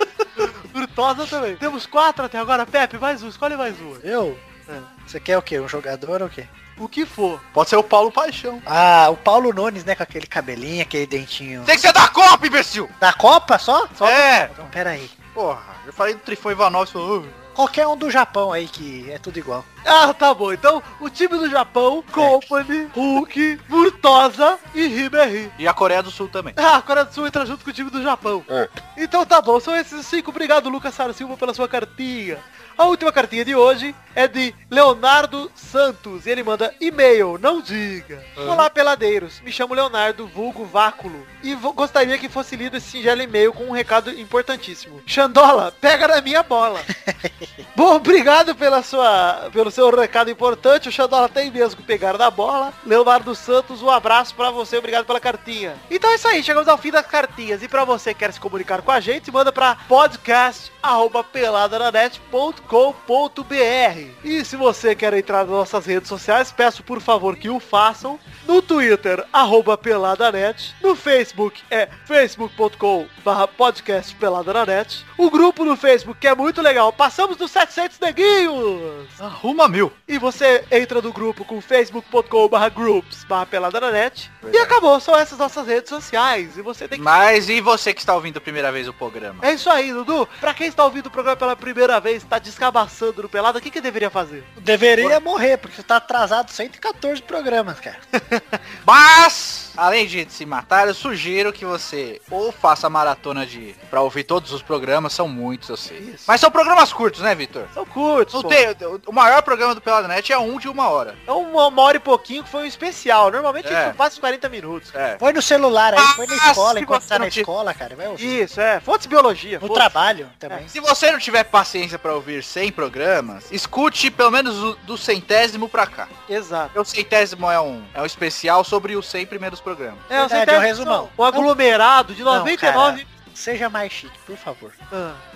Murtosa também. Temos quatro até agora, Pepe, mais um, escolhe mais uma. Eu? Você quer o quê? Um jogador ou o quê? O que for. Pode ser o Paulo Paixão. Ah, o Paulo Nunes, né? Com aquele cabelinho, aquele dentinho. Tem que ser da Copa, imbecil! Da Copa só? Só É! Então, pera aí. Porra, eu falei do Trifon Ivanov, você falou, "Uh, Qualquer um do Japão aí que é tudo igual. Ah, tá bom. Então, o time do Japão, Company, Hulk, Murtosa e Ribéry. E a Coreia do Sul também. Ah, a Coreia do Sul entra junto com o time do Japão. Então tá bom, são esses cinco. Obrigado, Lucas Sara Silva, pela sua cartinha. A última cartinha de hoje é de Leonardo Santos. Ele manda e-mail, não diga. Olá, peladeiros. Me chamo Leonardo, vulgo Váculo. E vo- gostaria que fosse lido esse singelo e-mail com um recado importantíssimo. Xandola, pega na minha bola. Bom, obrigado pela sua, pelo seu recado importante. O Xandola tem mesmo que pegar na bola. Leonardo Santos, um abraço pra você. Obrigado pela cartinha. Então é isso aí. Chegamos ao fim das cartinhas. E pra você que quer se comunicar com a gente, manda pra podcast.peladananet.com.br E se você quer entrar nas nossas redes sociais, peço por favor que o façam. No Twitter, arroba peladanet. No Facebook é facebook.com barra podcast peladananet. O grupo no Facebook que é muito legal. Passamos dos 700 neguinhos! Arruma mil. E você entra no grupo com facebook.com barra groups barra peladananet. E acabou, são essas nossas redes sociais. E você tem que... Mas e você que está ouvindo a primeira vez o programa? É isso aí, Dudu. Pra quem está ouvindo o programa pela primeira vez, está descabaçando no Pelada, o que, que deveria fazer? Deveria morrer, porque você tá atrasado 114 programas, cara. Mas, além de se matar, eu sugiro que você ou faça a maratona de pra ouvir todos os programas, são muitos, eu sei. Isso. Mas são programas curtos, né, Vitor? São curtos, Não pô. tem- o maior programa do Peladranet é um de uma hora. É uma, uma hora e pouquinho que foi um especial. Normalmente É. isso passa os 40 minutos. É. Põe no celular aí, põe na Ah, escola, se enquanto você tá na não tiver- escola, cara. Vai ouvir. Isso, é. Fontes biologia. No foda-se. trabalho também. Se você não tiver paciência pra ouvir 100 programas, escute pelo menos o- do centésimo pra cá. Exato. O centésimo é um, é um especial sobre os 100 primeiros programas. É, Verdade, tem é um resumão. Um aglomerado de Não, 99... É. Seja mais chique, por favor. Ah,